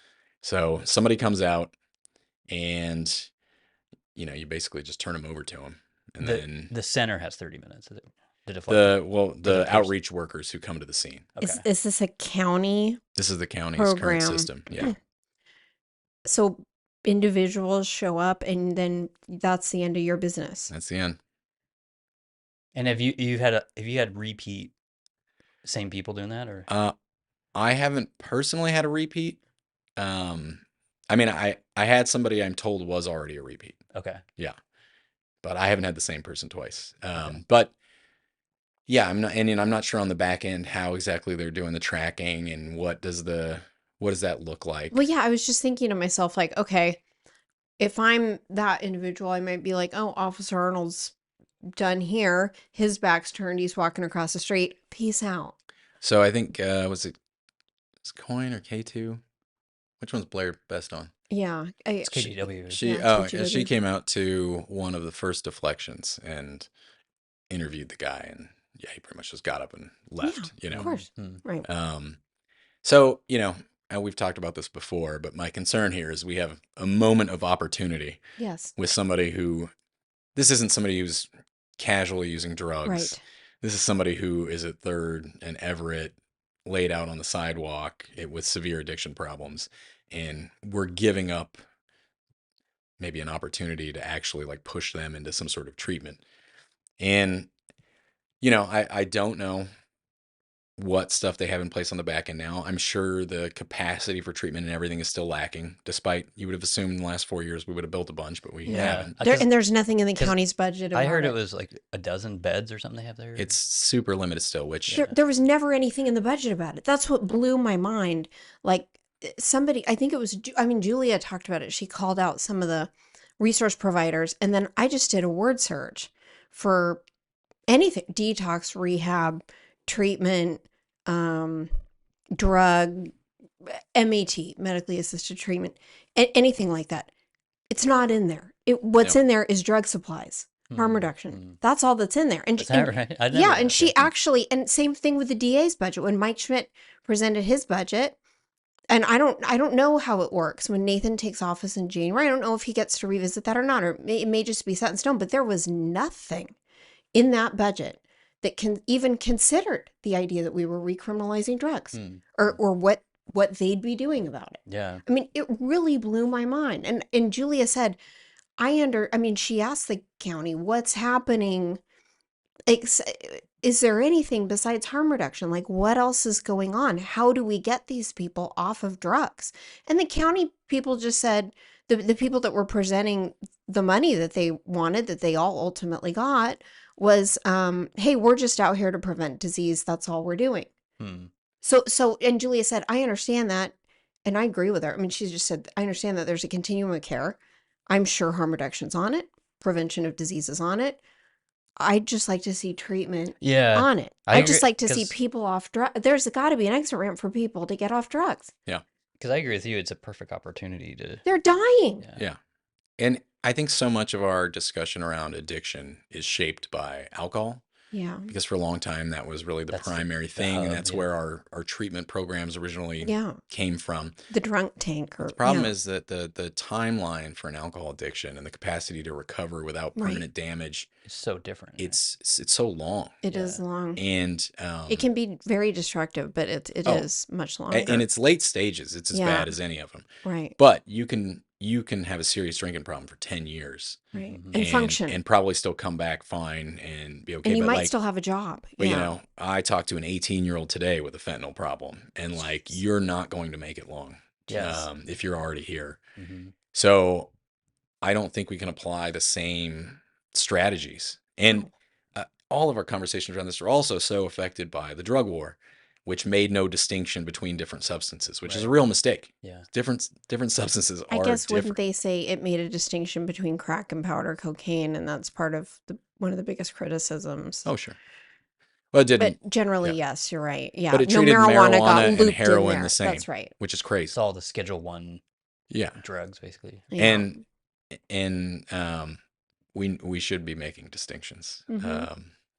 So somebody comes out and you know, you basically just turn them over to them. And the, then the center has 30 minutes to, to deflect. the well, the the peers. outreach workers who come to the scene. okay. Is, is this a county? This is the county's Program. current system. Yeah. So individuals show up and then that's the end of your business. That's the end. and have you you've had a have you had repeat same people doing that or Uh, I haven't personally had a repeat. Um, I mean, I I had somebody I'm told was already a repeat, okay but I haven't had the same person twice. Um, but yeah, I'm not, and, you know, I'm not sure on the back end how exactly they're doing the tracking and what does the what does that look like? Well, yeah, I was just thinking to myself, like, okay, if I'm that individual, I might be like, oh, Officer Arnold's done here. His back's turned. He's walking across the street. Peace out. So I think uh, was it was it Coin or K2? Which one's Blair best on? Yeah. I, it's she- KGW She Yeah, oh that's what she yeah, did, she yeah. came out to one of the first deflections and interviewed the guy and yeah he pretty much just got up and left you know Of course. Mhm. Right. um so you know and we've talked about this before but my concern here is we have a moment of opportunity Yes. with somebody who this isn't somebody who's casually using drugs Right. this is somebody who is at third and Everett laid out on the sidewalk it, with severe addiction problems. And we're giving up maybe an opportunity to actually like push them into some sort of treatment. And, you know, I, I don't know what stuff they have in place on the back end now. I'm sure the capacity for treatment and everything is still lacking, despite you would have assumed in the last four years we would have built a bunch, but we haven't. I- There, 'cause and there's nothing in the 'cause county's budget. I about heard it was like a dozen beds or something they have there It's super limited still, which There, there was never anything in the budget about it. That's what blew my mind. Like eh, somebody, I think it was, Ju- I mean, Julia talked about it. She called out some of the resource providers, and then I just did a word search for anything detox, rehab, treatment, um, drug, eh, MET, medically assisted treatment, a- anything like that. It's not in there. It, what's No. in there is drug supplies, harm Mhm, reduction. mhm. That's all that's in there. And, Is and that right? I never yeah, and noticed she it. actually, and same thing with the DA's budget. When Mike Schmidt presented his budget, and I don't, I don't know how it works when Nathan takes office in January. I don't know if he gets to revisit that or not, or it may, it may just be set in stone. But there was nothing in that budget that can even considered the idea that we were recriminalizing drugs Mm, or or what what they'd be doing about it. yeah. I mean, it really blew my mind. And and Julia said, I under I mean, she asked the county, what's happening? Ex- is there anything besides harm reduction? Like what else is going on? How do we get these people off of drugs? And the county people just said the, the people that were presenting the money that they wanted, that they all ultimately got, was um, hey, we're just out here to prevent disease. That's all we're doing. Mm. So, so, and Julia said, I understand that. And I agree with her. I mean, she just said, I understand that there's a continuum of care. I'm sure harm reduction's on it, prevention of diseases on it. I'd just like to see treatment Uh, Yeah. on it. I I would just agree, like to see 'cause- people off drugs. There's got to be an exit ramp for people to get off drugs. Because I agree with you. It's a perfect opportunity to. They're dying. Yeah. Yeah. And I think so much of our discussion around addiction is shaped by alcohol Yeah. because for a long time that was really the That's the- primary the thing hub, and that's yeah. where our, our treatment programs originally Yeah. came from. The drunk tank. Or, The problem yeah. is that the the timeline for an alcohol addiction and the capacity to recover without Right. permanent damage It's so different. right? it's it's so long it is yeah. long. and um Mm-hmm. it can be very destructive, but it, it is Oh, much a- longer. in its late stages it's as Yeah. bad as any of them. right. But you can you can have a serious drinking problem for 10 years Right. Mhm. And, function. and probably still come back fine and be okay and you but might like still have a job. But yeah. you know, I talked to an 18 year old today with a fentanyl problem, and like Jeez. you're not going to make it long Yes. um, if you're already here. Mhm. So I don't think we can apply the same strategies. And uh, all of our conversations around this are also so affected by the drug war, which made no distinction between different substances, which is a Right. real mistake. Yeah. Different different substances I are guess wouldn't different. they say it made a distinction between crack and powder cocaine, and that's part of the, one of the biggest criticisms. oh sure. Well, it didn't, but generally, yes, you're right. Yeah, it treated marijuana and looped in heroin the there. same. That's right. which is It's crazy. all the Schedule One Yeah. drugs, basically. Yeah. and and um we we should be making distinctions Mhm. um